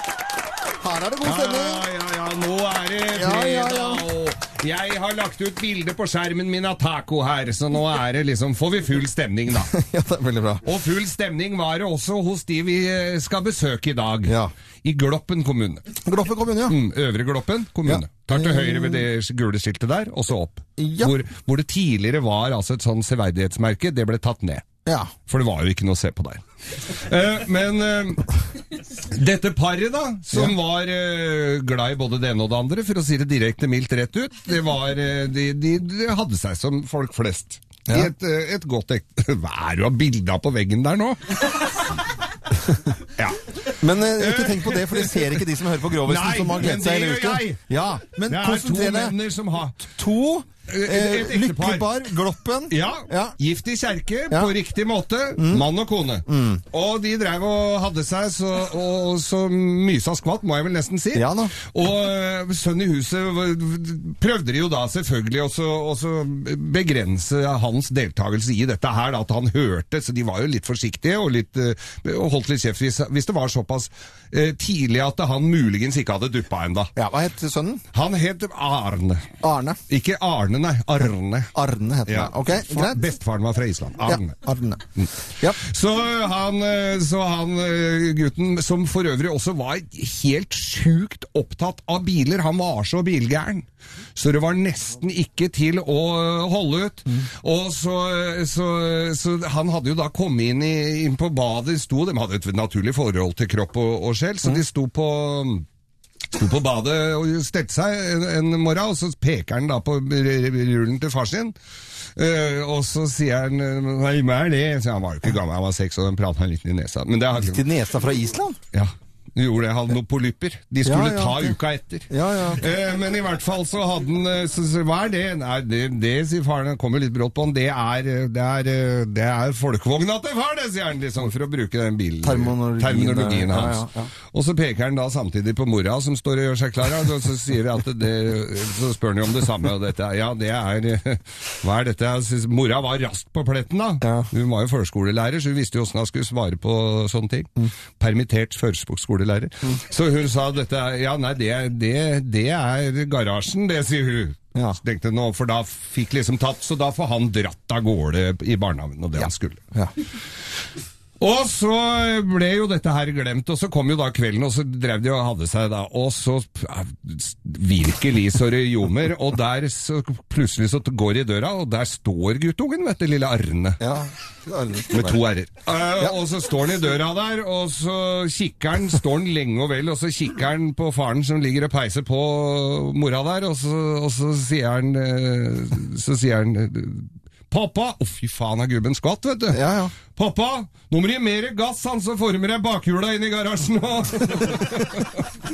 Her er det god Ja, stemning. ja, ja, nå er det Ja, fredag. ja, ja. og Jeg har lagt ut bilde på skjermen min av taco her, så nå er det liksom Får vi full stemning, da. Ja, det er veldig bra. Og full stemning var det også hos de vi eh, skal besøke i dag. Ja. I Gloppen kommune. Gloppen kommune, ja. Mm, Øvre Gloppen kommune. Ja. Tar til høyre ved det gule skiltet der, og så opp. Ja. Hvor, hvor det tidligere var altså et sånn severdighetsmerke, det ble tatt ned. Ja. For det var jo ikke noe å se på der. Eh, men eh, dette paret, da, som var eh, glad i både det ene og det andre, for å si det direkte mildt rett ut, det var, eh, de, de, de hadde seg som folk flest. I Ja. et, eh, et godt ekte Hva er det du har bilder av på veggen der nå? ja. Men eh, ikke tenk på det, for de ser ikke de som hører på Grovisen, Nei, som har men gledet seg det hele gjør jeg. uken. Ja, men Det er to konsentrer deg. menner som har To. Eh, Et ektepar. Lykkebar, Gloppen. Ja, Ja. gift i kjerke Ja. Mm. på riktig måte, mann og kone. Og de drev og hadde seg så, og, så mysa skvatt, må jeg vel nesten si. Ja da. Og eh, sønn i huset v- prøvde de jo da selvfølgelig også, også begrense hans deltakelse i dette her, da, at han hørte, så de var jo litt forsiktige og, litt, eh, og holdt litt kjeft hvis, hvis det var såpass eh, tidlig at han muligens ikke hadde duppa ennå. Ja, hva het sønnen? Han het Arne. Arne. Ikke Arne, nei. Arne. Arne heter Ja. han. Ok, Fa- greit. Bestefaren var fra Island. Ja, Arne. Mm. Arne. Ja. Så han, eh, så han eh, gutten, som for øvrig også var helt sjukt opptatt av biler, han var så bilgæren, så det var nesten ikke til å eh, holde ut. Mm. Og så, så, så han hadde jo da kommet inn, i, inn på badet, sto, de hadde et naturlig forhold til kropp og, og sjel, så Mm. de sto på mm, Sto på badet og stelte seg en, en morgen, og så peker han da på r- r- rullen til far sin. Eh, og så sier han eh, 'Hva er det?' Så han var jo ikke gammel, han var seks, og den pratet han litt i nesa. Men det har Til nesa fra Island? ja, de gjorde det. Han hadde noen polypper. De skulle Ja, ja, ta ok. uka etter. Ja, ja, ok. Eh, men i hvert fall så hadde han eh, så, så, Hva er det? Nei, det, det sier faren. Han kommer litt brått på han. Det er, eh, det er, eh, det er folkevogna til far, det, sier han, liksom, for å bruke den bilen. Terminologien, terminologien ja, hans. ja, ja. Og så peker han da samtidig på mora som står og gjør seg klar, og så sier vi at det, så spør han jo om det samme. Og dette, er- ja, det er Hva er dette? Jeg synes, mora var raskt på pletten, da. Ja. Hun var jo førskolelærer, så hun visste jo åssen hun skulle svare på sånne ting. Mm. Permittert førskolelærer. Så hun sa dette er- Ja, nei, det, er- det, det er garasjen, det, sier hun. Ja. Så tenkte jeg nå, for da fikk liksom tatt, så da får han dratt av gårde i barnehagen og det han skulle. Ja. Og så ble jo dette her glemt, og så kom jo da kvelden, og så drev de og hadde seg da, og så ja, virkelig så det ljomer, og der så plutselig så går de i døra, og der står guttungen, vet du, lille Arne. ja. Arne. Med to r-er. Eh, Og så står han i døra der, og så kikker han, står han lenge og vel, og så kikker han på faren som ligger og peiser på mora der, og så, og så sier han eh, Så sier han eh, Pappa! Å, fy faen, er gubben skvatt, vet du. Ja, ja. Pappa, nå må du gi mer gass, han, så former jeg bakhjula inn i garasjen. Og...